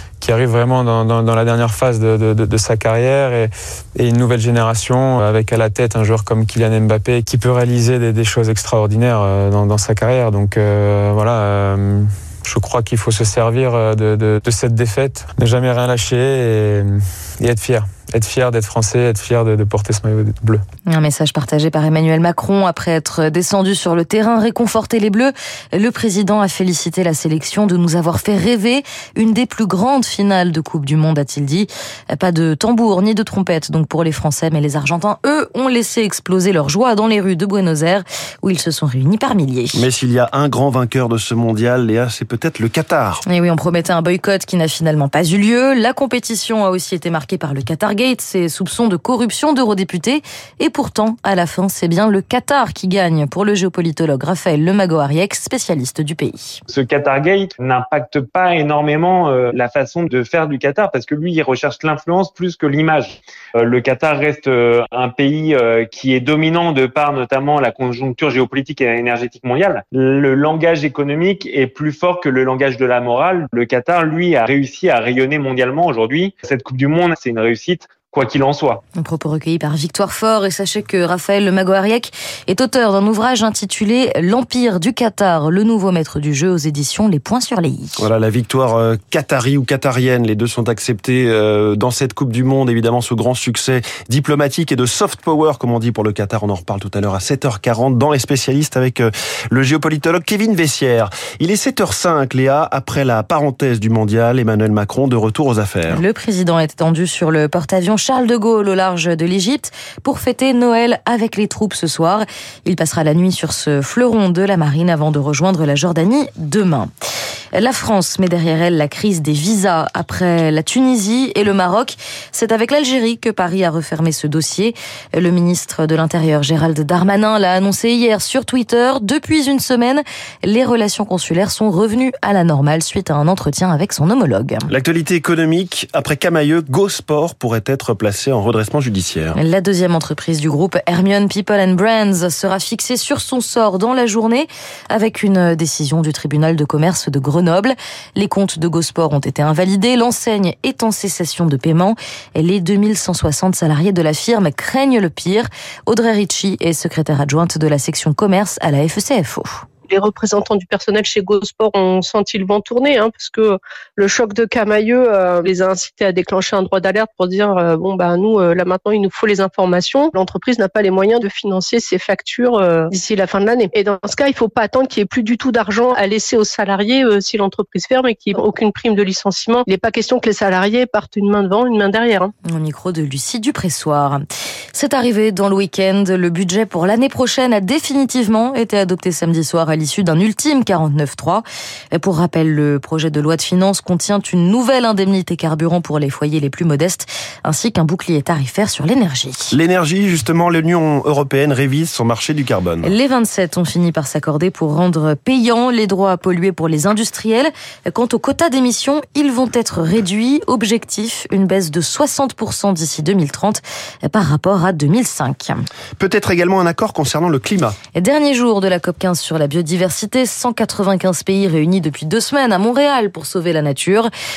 qui arrive vraiment dans, la dernière phase de, sa carrière et, une nouvelle génération avec à la tête un joueur comme Kylian Mbappé qui peut réaliser des, choses extraordinaires dans, sa carrière. Donc voilà. Je crois qu'il faut se servir de, de, de, cette défaite, ne jamais rien lâcher et, et être fier être fier d'être français, être fier de, de, porter ce maillot bleu. Un message partagé par Emmanuel Macron après être descendu sur le terrain, réconforter les Bleus. Le président a félicité la sélection de nous avoir fait rêver une des plus grandes finales de Coupe du Monde, a-t-il dit. Pas de tambour ni de trompette donc pour les Français, mais les Argentins, eux, ont laissé exploser leur joie dans les rues de Buenos Aires où ils se sont réunis par milliers. Mais s'il y a un grand vainqueur de ce mondial, Léa, c'est peut-être le Qatar. Et oui, on promettait un boycott qui n'a finalement pas eu lieu. La compétition a aussi été marquée par le Qatar Gate, ses soupçons de corruption d'eurodéputés. Et pourtant, à la fin, c'est bien le Qatar qui gagne pour le géopolitologue Raphaël Lemago-Ariec, spécialiste du pays. Ce Qatar Gate n'impacte pas énormément euh, la façon de faire du Qatar parce que lui, il recherche l'influence plus que l'image. Euh, le Qatar reste euh, un pays qui est dominant de par notamment la conjoncture géopolitique et énergétique mondiale. Le langage économique est plus fort que le langage de la morale. Le Qatar, lui, a réussi à rayonner mondialement aujourd'hui. Cette Coupe du Monde, c'est une réussite quoi qu'il en soit. Un propos recueilli par Victoire Fort et sachez que Raphaël Magoariec est auteur d'un ouvrage intitulé L'Empire du Qatar, le nouveau maître du jeu aux éditions Les Points sur les i. Voilà la victoire euh, qatari ou qatarienne, les deux sont acceptés euh, dans cette Coupe du Monde, évidemment ce grand succès diplomatique et de soft power comme on dit pour le Qatar, on en reparle tout à l'heure à 7h40 dans les spécialistes avec euh, le géopolitologue Kevin Vessière. Il est 7h05 Léa, après la parenthèse du mondial, Emmanuel Macron de retour aux affaires. Le président est attendu sur le porte-avions Charles de Gaulle au large de l'Égypte pour fêter Noël avec les troupes ce soir. Il passera la nuit sur ce fleuron de la marine avant de rejoindre la Jordanie demain. La France met derrière elle la crise des visas après la Tunisie et le Maroc. C'est avec l'Algérie que Paris a refermé ce dossier. Le ministre de l'Intérieur Gérald Darmanin l'a annoncé hier sur Twitter. Depuis une semaine, les relations consulaires sont revenues à la normale suite à un entretien avec son homologue. L'actualité économique, après Camailleux, GoSport pourrait être placé en redressement judiciaire. La deuxième entreprise du groupe Hermione People and Brands sera fixée sur son sort dans la journée avec une décision du tribunal de commerce de Grenoble les comptes de Gosport ont été invalidés. L'enseigne est en cessation de paiement. Et les 2160 salariés de la firme craignent le pire. Audrey Ritchie est secrétaire adjointe de la section commerce à la FECFO les représentants du personnel chez GoSport ont senti le vent tourner, hein, parce que le choc de Camailleux euh, les a incités à déclencher un droit d'alerte pour dire euh, bon bah nous euh, là maintenant il nous faut les informations. L'entreprise n'a pas les moyens de financer ses factures d'ici la fin de l'année. Et dans ce cas, il faut pas attendre qu'il y ait plus du tout d'argent à laisser aux salariés si l'entreprise ferme et qu'il n'y ait aucune prime de licenciement. Il n'est pas question que les salariés partent une main devant, une main derrière. Hein. Micro de Lucie Dupressoir. C'est arrivé dans le week-end. Le budget pour l'année prochaine a définitivement été adopté samedi soir l'issue d'un ultime 49.3. Pour rappel, le projet de loi de finances contient une nouvelle indemnité carburant pour les foyers les plus modestes, ainsi qu'un bouclier tarifaire sur l'énergie. L'énergie, justement, l'Union européenne révise son marché du carbone. Les 27 ont fini par s'accorder pour rendre payants les droits à polluer pour les industriels. Quant aux quotas d'émissions, ils vont être réduits. Objectif, une baisse de 60% d'ici 2030 par rapport à 2005. Peut-être également un accord concernant le climat. Dernier jour de la COP15 sur la biodiversité, 195 pays réunis depuis deux semaines à Montréal pour sauver la nature.